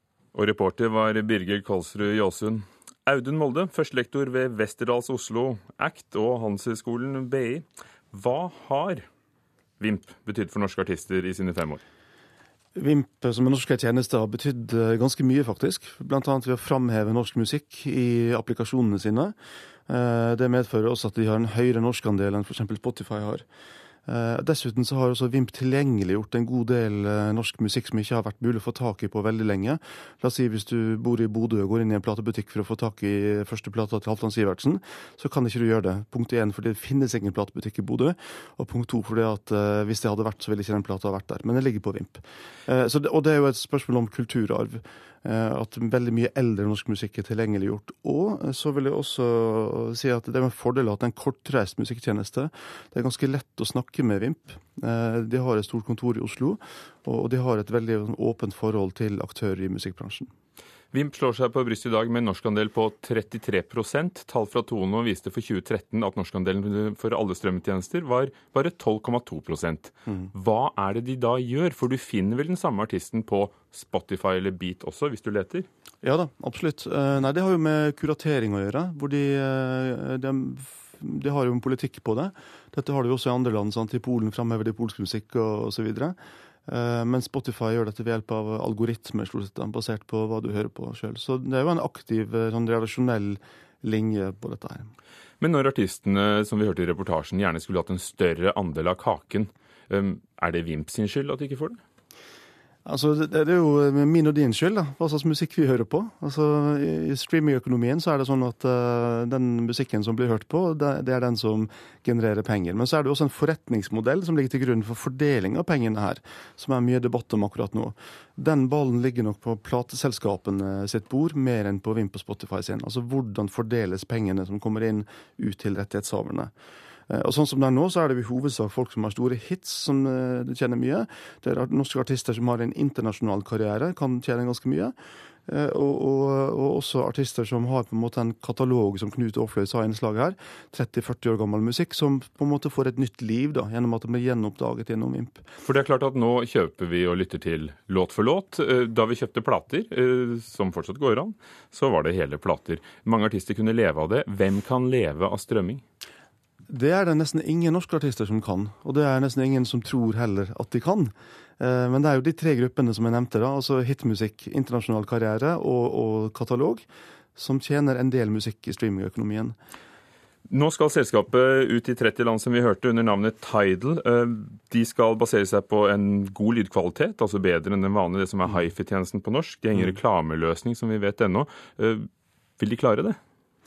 Og reporter var Birger Kolsrud Jåsund. Audun Molde, førstelektor ved Westerdals Oslo ACT og Handelshøyskolen BI. Hva har Vimp betydd for norske artister i sine fem år? Vimp som en norsk tjeneste har betydd eh, ganske mye, faktisk. Bl.a. ved å framheve norsk musikk i applikasjonene sine. Eh, det medfører også at de har en høyere norskandel enn f.eks. Spotify har. Eh, dessuten så har også Vimp tilgjengeliggjort en god del eh, norsk musikk som ikke har vært mulig å få tak i på veldig lenge. La oss si hvis du bor i Bodø og går inn i en platebutikk for å få tak i første plata til Halvdan Sivertsen, så kan ikke du gjøre det. Punkt én fordi det finnes ingen platebutikk i Bodø. Og punkt to fordi at uh, hvis det hadde vært, så ville ikke den plata vært der. Men den ligger på Vimp. Så, og det er jo et spørsmål om kulturarv. Eh, at veldig mye eldre norsk musikk er tilgjengeliggjort. Og eh, så vil jeg også si at det er en fordel at det er en kortreist musikktjeneste. Det er ganske lett å snakke med Vimp. Eh, de har et stort kontor i Oslo, og de har et veldig åpent forhold til aktører i musikkbransjen. Vimp slår seg på brystet i dag med en norskandel på 33% Tall fra Tono viste for 2013 at norskandelen for alle strømmetjenester var bare 12,2 mm. Hva er det de da gjør? For du finner vel den samme artisten på Spotify eller Beat også, hvis du leter? Ja da, absolutt. Eh, nei, Det har jo med kuratering å gjøre. hvor de, eh, de de har jo en politikk på det. Dette har de jo også i andre land. sant? I Polen framhever de polsk musikk og og, Eh, men Spotify gjør dette ved hjelp av algoritmer, sett, basert på hva du hører på sjøl. Så det er jo en aktiv, eh, sånn relasjonell linje på dette her. Men når artistene som vi hørte i reportasjen, gjerne skulle hatt en større andel av kaken, eh, er det Vimp sin skyld at de ikke får det? Altså, det, er jo min og din skyld, da, hva slags musikk vi hører på. Altså, I streamingøkonomien så er det sånn at uh, den musikken som blir hørt på, det, det, er den som genererer penger. Men så er det også en forretningsmodell som ligger til grunn for fordeling av pengene her, som er mye debatt om akkurat nå. Den ballen ligger nok på plateselskapene sitt bord, mer enn på Vimp og Spotify sin. Altså hvordan fordeles pengene som kommer inn, ut til rettighetshaverne. Eh, og sånn som det er nå, så er det i hovedsak folk som har store hits, som du tjener mye. Det er norske artister som har en internasjonal karriere, kan tjene ganske mye. Uh, og, og, og, også artister som har på en måte en katalog, som Knut Aafløy sa i innslaget her. 30-40 år gammel musikk som på en måte får et nytt liv da, gjennom at det blir gjenoppdaget gjennom Imp. For det er klart at nå kjøper vi og lytter til låt for låt. Da vi kjøpte plater, som fortsatt går an, så var det hele plater. Mange artister kunne leve av det. Hvem kan leve av strømming? Det er det nesten ingen norske artister som kan, og det er nesten ingen som tror heller at de kan. Eh, men det er jo de tre gruppene som jeg nevnte, da, altså hitmusikk, internasjonal karriere og, og katalog, som tjener en del musikk i streamingøkonomien. Nå skal selskapet ut i 30 land, som vi hørte, under navnet Tidal. Eh, de skal basere seg på en god lydkvalitet, altså bedre enn den vanlige, det som er hifi-tjenesten på norsk. De har ingen mm. reklameløsning, som vi vet ennå. Eh, vil de klare det?